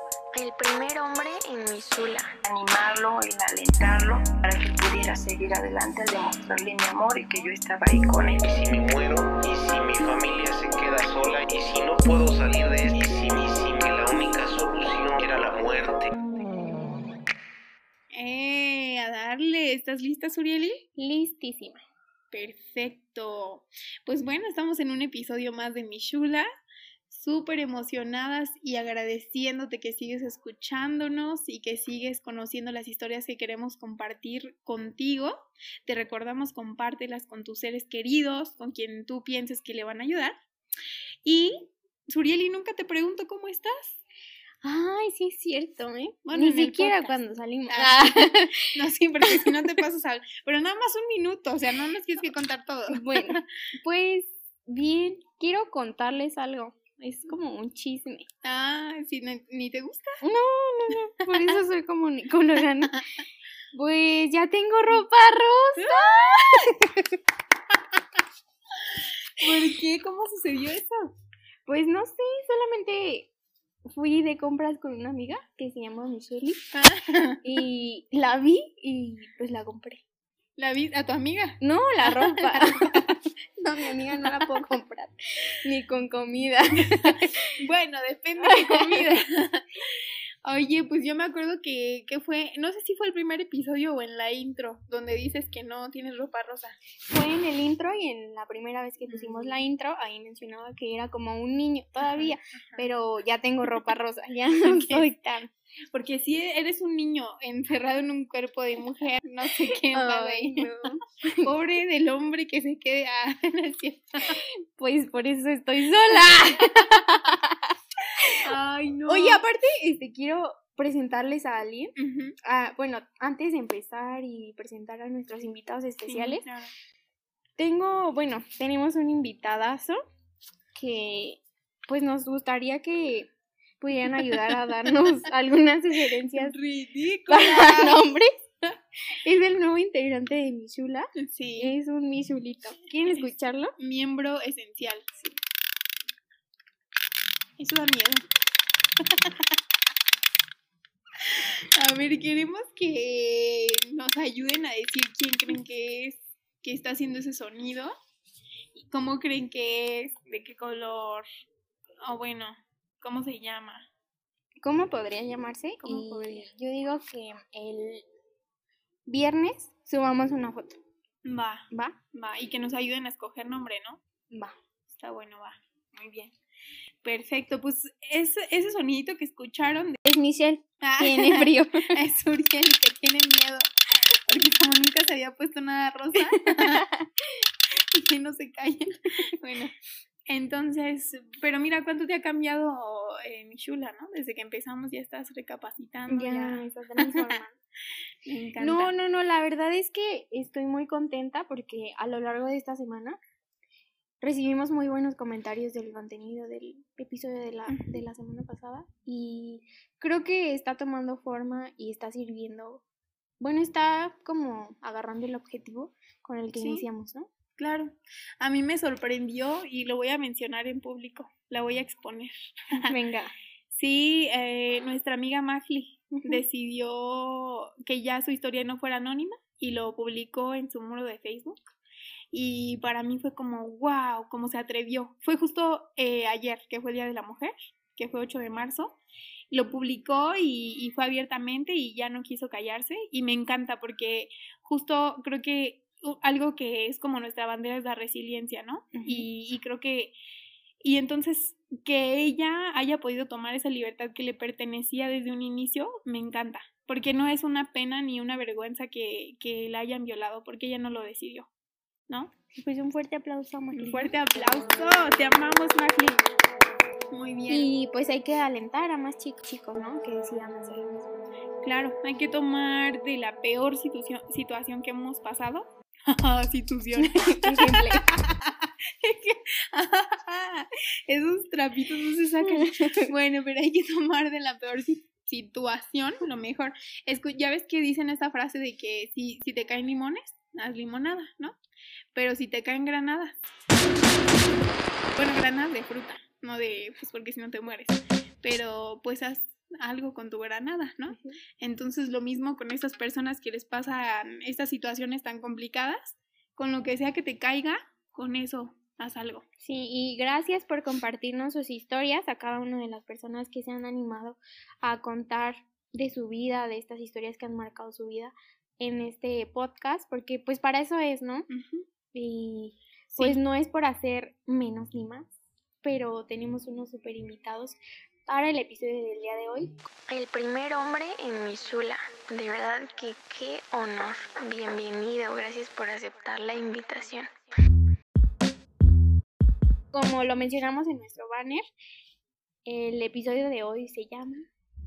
a seguir adelante, al demostrarle mi amor y que yo estaba ahí con él. ¿Y si me muero? ¿Y si mi familia se queda sola? ¿Y si no puedo salir de esto? ¿Y si, y si que la única solución era la muerte? ¡Eh! A darle. ¿Estás lista, Surieli? Listísima. Perfecto. Pues bueno, estamos en un episodio más de Michula. Súper emocionadas y agradeciéndote que sigues escuchándonos y que sigues conociendo las historias que queremos compartir contigo. Te recordamos, compártelas con tus seres queridos, con quien tú pienses que le van a ayudar. Y, Surieli, nunca te pregunto cómo estás. Ay, sí es cierto, ¿eh? Bueno, Ni siquiera cuando salimos. Ah. No, sí, porque si no te pasas a... Pero nada más un minuto, o sea, no nos tienes que contar todo. Bueno, pues bien, quiero contarles algo. Es como un chisme. Ah, si ni, ni te gusta. No, no, no, por eso soy comunicóloga. ¿no? Pues ya tengo ropa rosa. ¿Por qué? ¿Cómo sucedió eso? Pues no sé, solamente fui de compras con una amiga que se llama Michelle y la vi y pues la compré. ¿La vi a tu amiga? No, la ropa. No, mi amiga no la puedo comprar. Ni con comida. Bueno, depende de comida. Oye, pues yo me acuerdo que, que fue, no sé si fue el primer episodio o en la intro, donde dices que no tienes ropa rosa. Fue en el intro y en la primera vez que pusimos la intro, ahí mencionaba que era como un niño todavía, pero ya tengo ropa rosa, ya no soy tan. Porque si eres un niño encerrado en un cuerpo de mujer, no sé qué. Ay, no. Pobre del hombre que se quede. Ah, no es cierto. Pues por eso estoy sola. Ay, no. Oye, aparte, este quiero presentarles a alguien. Ah, bueno, antes de empezar y presentar a nuestros invitados Sí, especiales, claro. tengo, bueno, tenemos un invitadazo que pues nos gustaría que pudieran ayudar a darnos algunas sugerencias Ridícula. para nombres. Es el nuevo integrante de Michula. Sí. Es un Michulito. ¿Quieren escucharlo? Miembro esencial. Sí. Eso da miedo. A ver, queremos que nos ayuden a decir quién creen que es, que está haciendo ese sonido. Y cómo creen que es, de qué color. O bueno, ¿cómo se llama? ¿Cómo podría llamarse? ¿Cómo Y podría? Yo digo que el viernes subamos una foto. Va, ¿Va? va. Y que nos ayuden a escoger nombre, ¿no? Va. Está bueno, va. Muy bien. Perfecto, pues ese, ese sonidito que escucharon de... Es Michelle. Ah, Tiene frío. es Uriel que tiene miedo. Porque como nunca se había puesto nada rosa, y que no se callen. Bueno, entonces, pero mira cuánto te ha cambiado eh, mi chula, ¿no? Desde que empezamos ya estás recapacitando. Ya Ya, me está transformando. me encanta. No, no, no, la verdad es que estoy muy contenta porque a lo largo de esta semana recibimos muy buenos comentarios del contenido del episodio de la, de la semana pasada y creo que está tomando forma y está sirviendo. Bueno, está como agarrando el objetivo con el que Sí. iniciamos, ¿no? Claro, a mí me sorprendió y lo voy a mencionar en público, la voy a exponer. Venga. Sí, eh, nuestra amiga Mafli Ujú. decidió que ya su historia no fuera anónima y lo publicó en su muro de Facebook. Y para mí fue como, wow, cómo se atrevió. Fue justo eh, ayer, que fue el Día de la Mujer, que fue 8 de marzo. Lo publicó y, y fue abiertamente y ya no quiso callarse. Y me encanta porque justo creo que algo que es como nuestra bandera es la resiliencia, ¿no? Y, y creo que y entonces que ella haya podido tomar esa libertad que le pertenecía desde un inicio, me encanta. Porque no es una pena ni una vergüenza que, que la hayan violado, porque ella no lo decidió. ¿No? Pues un fuerte aplauso a. Un fuerte aplauso. Te amamos, Magli. Muy bien. Y pues hay que alentar a más chicos, chicos, ¿no? Que decidan hacer lo mismo. Claro, hay que tomar de la peor situación, situación que hemos pasado. situación. Esos trapitos no se sacan. Bueno, pero hay que tomar de la peor si- situación, lo mejor. Escu- ya ves que dicen esta frase de que si, si te caen limones, haz limonada, ¿no? Pero si te caen granadas. Bueno, granadas de fruta, no de, pues porque si no te mueres. Pero pues haz algo con tu granada, ¿no? Entonces lo mismo con estas personas que les pasan estas situaciones tan complicadas, con lo que sea que te caiga, con eso haz algo. Sí, y gracias por compartirnos sus historias a cada una de las personas que se han animado a contar de su vida, de estas historias que han marcado su vida en este podcast, porque pues para eso es, ¿no? Y pues no es por hacer menos ni más, pero tenemos unos super invitados para el episodio del día de hoy. El primer hombre en Missoula. De verdad que qué honor. Bienvenido, gracias por aceptar la invitación. Como lo mencionamos en nuestro banner, el episodio de hoy se llama